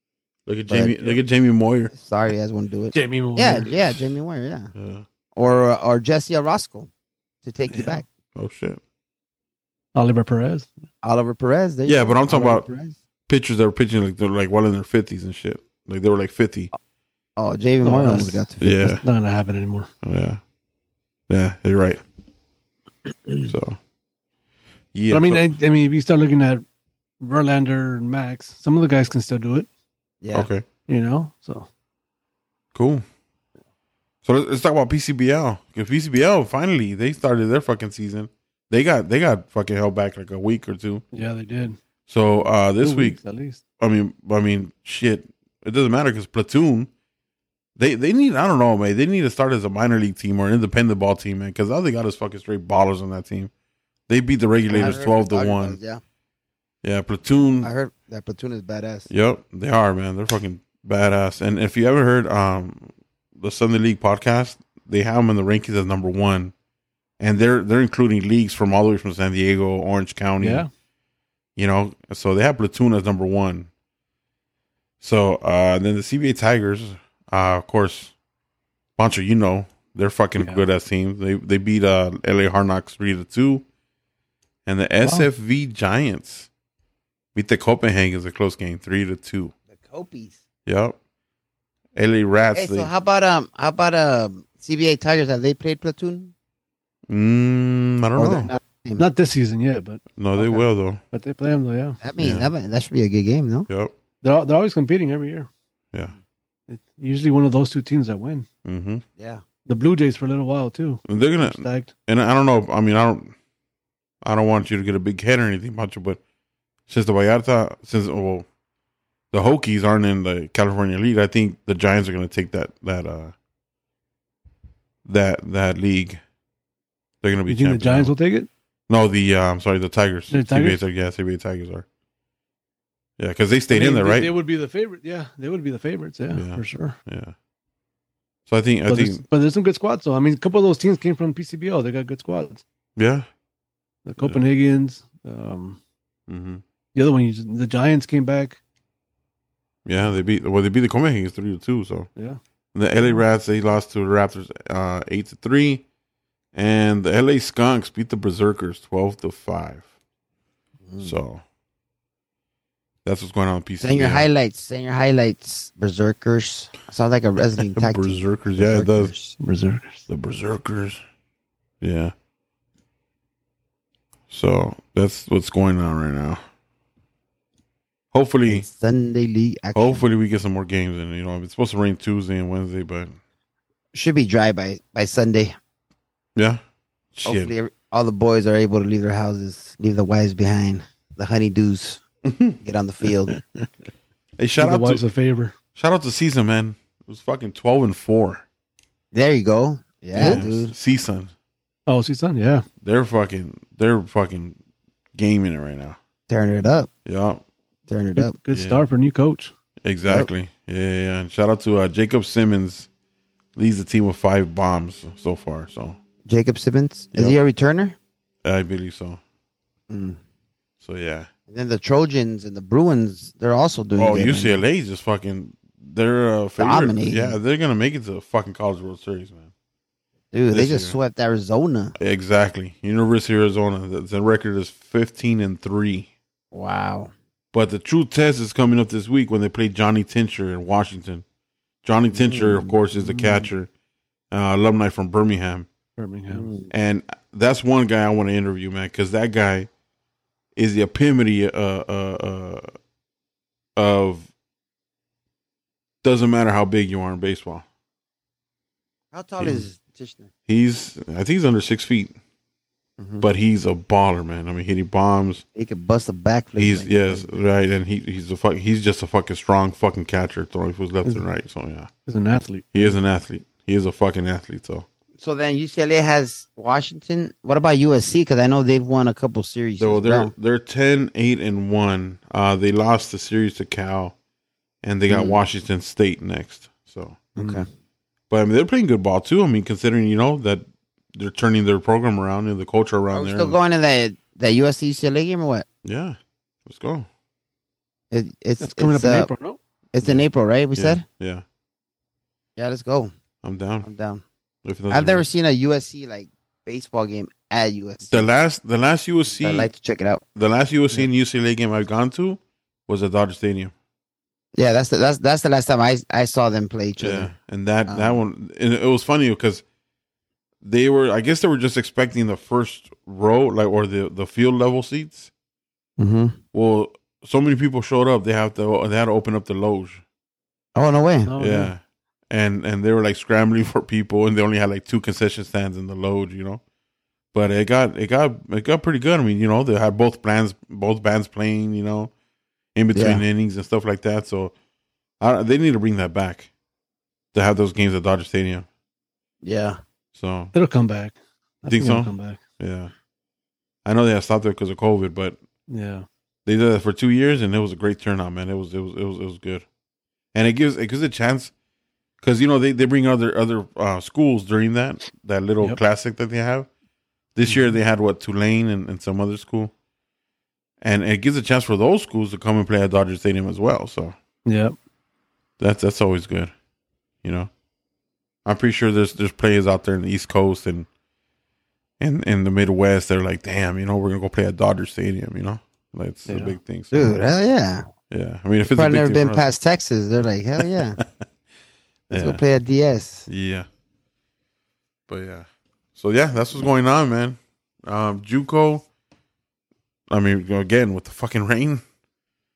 Look at But- Jamie. look at Jamie Moyer. Sorry, you guys want to do it. Jamie. Moore. Yeah, yeah, Jamie Moyer, yeah, Yeah. or uh, or Jesse Orosco to take you back. Oh shit. Oliver Perez. Oliver Perez. there Yeah, but I'm talking Oliver about- Perez. Pitchers that were pitching like they're like well in their fifties and shit. Like they were like fifty. Oh, Jamie Oh, Moyer almost got to. Yeah. That's not gonna happen anymore. Yeah. Yeah, you're right. So yeah. But I mean, so- I, I mean, if you start looking at Verlander and Max, some of the guys can still do it. Yeah, okay. You know, so Cool. So let's, let's talk about PCBL. Because PCBL finally they started their fucking season. They got they got fucking held back like a week or two. yeah, they did So uh this Two week, weeks at least. I mean, I mean, shit, it doesn't matter because platoon, they they need I don't know, man. They need to start as a minor league team or an independent ball team, man. Because all they got is fucking straight ballers on that team. They beat the regulators twelve to one. does, Yeah, Yeah, platoon. I heard that platoon is badass. Yep, they are, man. They're fucking badass. And if you ever heard um the Sunday League podcast, they have them in the rankings as number one, and they're they're including leagues from all the way from San Diego, Orange County. Yeah, you know. So they have platoon as number one. So uh then the CBA Tigers, uh, of course, Pancho, you know, they're fucking Yeah. good as teams. They they beat uh LA Hard Knocks three to two, and the SFV Giants beat the Copenhagen's a close game three to two. The Copies. Yep. LA Rats. Hey, so how about um how about um CBA Tigers? Have they played platoon? mm, I don't Or know. not? not this season yet, but no, they Okay. will though. but they play them though. Yeah, That means Yeah. that, that should be a good game, no? Yep. they're al- they're always competing every year. Yeah. It's usually one of those two teams that win. Mm-hmm. Yeah. The Blue Jays for a little while too. And they're gonna Stacked. and I don't know. I mean, I don't. I don't want you to get a big head or anything, Pancho, but since the Vallarta, since well, the Hokies aren't in the California League, I think the Giants are going to take that that uh that that league. They're going to be You think the Giants now. will take it? No, the uh, I'm sorry, the Tigers. The Tigers? CBA, yeah, CBA Tigers are. Yeah, because they stayed I in there, they- right? They would be the favorite. Yeah, they would be the favorites. Yeah, Yeah. for sure. yeah. So I think I But there's, think but there's some good squads. though. I mean, a couple of those teams came from PCBO. They got good squads. yeah. The Copenhagen's, um, hmm the other one, you just- the Giants came back. Yeah, they beat well they beat the Copenhagen's three to two. So Yeah, the LA Rats they lost to the Raptors uh, eight to three, and the LA Skunks beat the Berserkers twelve to five. Mm. So that's what's going on in PC. Send your highlights. Send your highlights. Berserkers. Sounds like a wrestling tag team. Berserkers, yeah, it does. Berserkers. Berserkers. The Berserkers, yeah. So that's what's going on right now. Hopefully, Sunday League action. hopefully we get some more games and You know, it's supposed to rain Tuesday and Wednesday, but should be dry by by Sunday. yeah, Shit. Hopefully, all the boys are able to leave their houses, leave the wives behind, the honeydews, get on the field. Hey, shout Do out the wives to a favor. shout out to season man. It was fucking twelve and four. There you go. Yeah, dude. Season. Oh, see, son, yeah. They're fucking they're fucking gaming it right now. Turn it up. Yeah, Turn it up. Good Yeah. start for new coach. exactly. Yeah, yeah, yeah. And shout out to uh, Jacob Simmons. Leads the team with five bombs so far. So Jacob Simmons. Is he a returner? I believe so. Mm. So yeah. And then the Trojans and the Bruins, they're also doing Oh, good. UCLA is just fucking. They're uh, favorite. Dominating. Yeah, they're gonna make it to the fucking College World Series, man. Dude, they just year. swept Arizona. Exactly. University of Arizona. The, the record is fifteen and three. Wow. But the true test is coming up this week when they play Johnny Tincher in Washington. Johnny Tincher, of course, is the catcher, uh, alumni from Birmingham, Birmingham. Mm. and that's one guy I want to interview, man, because that guy is the epitome uh, uh, uh, of doesn't matter how big you are in baseball. How tall Yeah. is Tincher? He's, I think he's under six feet, Mhm. but he's a baller, man. I mean, hitting bombs. He can bust a backflip. He's like- yes, right, and he he's a fuck. He's just a fucking strong fucking catcher, throwing his left and right. So yeah, He's an athlete. he is an athlete. He is a fucking athlete. So So then UCLA has Washington. What about USC? Because I know they've won a couple series. so they're well. they're 10, 8, and one. Uh, they lost the series to Cal, and they got Mm. Washington State next. So, okay. But I mean, they're playing good ball too. I mean, considering you know that they're turning their program around and the culture Are around we there. still going to that that USC UCLA game or what? Yeah, let's go. It, it's That's coming it's, up in uh, April, no? It's in April, right? We yeah, said. yeah. Yeah, let's go. I'm down. I'm down. If I've doesn't- never seen a USC like baseball game at USC. the last the last USC I'd like to check it out. the last USC and UCLA game I've gone to was at Dodger Stadium. Yeah, that's the that's that's the last time I I saw them play each Yeah, other. and that that Um, one and it was funny because they were I guess they were just expecting the first row like or the the field level seats. Mm-hmm. Well, so many people showed up they have to they had to open up the loge. Oh no way! Oh, yeah. And and they were like scrambling for people and they only had like two concession stands in the loge, you know. But it got it got it got pretty good. I mean, you know, they had both bands both bands playing, you know, in between Yeah. innings and stuff like that. So I, they need to bring that back to have those games at Dodger Stadium. Yeah, So It'll come back. I Think it'll so? come back. yeah, I know they have stopped there because of COVID, but Yeah. they did that for two years and it was a great turnout, man. It was it was it was it was good, and it gives it gives a chance because you know they, they bring other other uh, schools during that that little Yep. classic that they have. This year they had what Tulane and, and some other school, and it gives a chance for those schools to come and play at Dodger Stadium as well. So Yeah. that's that's always good, you know. I'm pretty sure there's there's players out there in the East Coast and in in the Midwest. They're like, damn, you know, we're gonna go play at Dodger Stadium. You know, like it's a big thing. So, dude, hell yeah! yeah. I mean, if it's a Probably never been for us- past Texas. They're like, hell yeah, let's yeah. go play at DS. Yeah. But yeah. So yeah, that's what's going on, man. Um JUCO. I mean, again, with the fucking rain,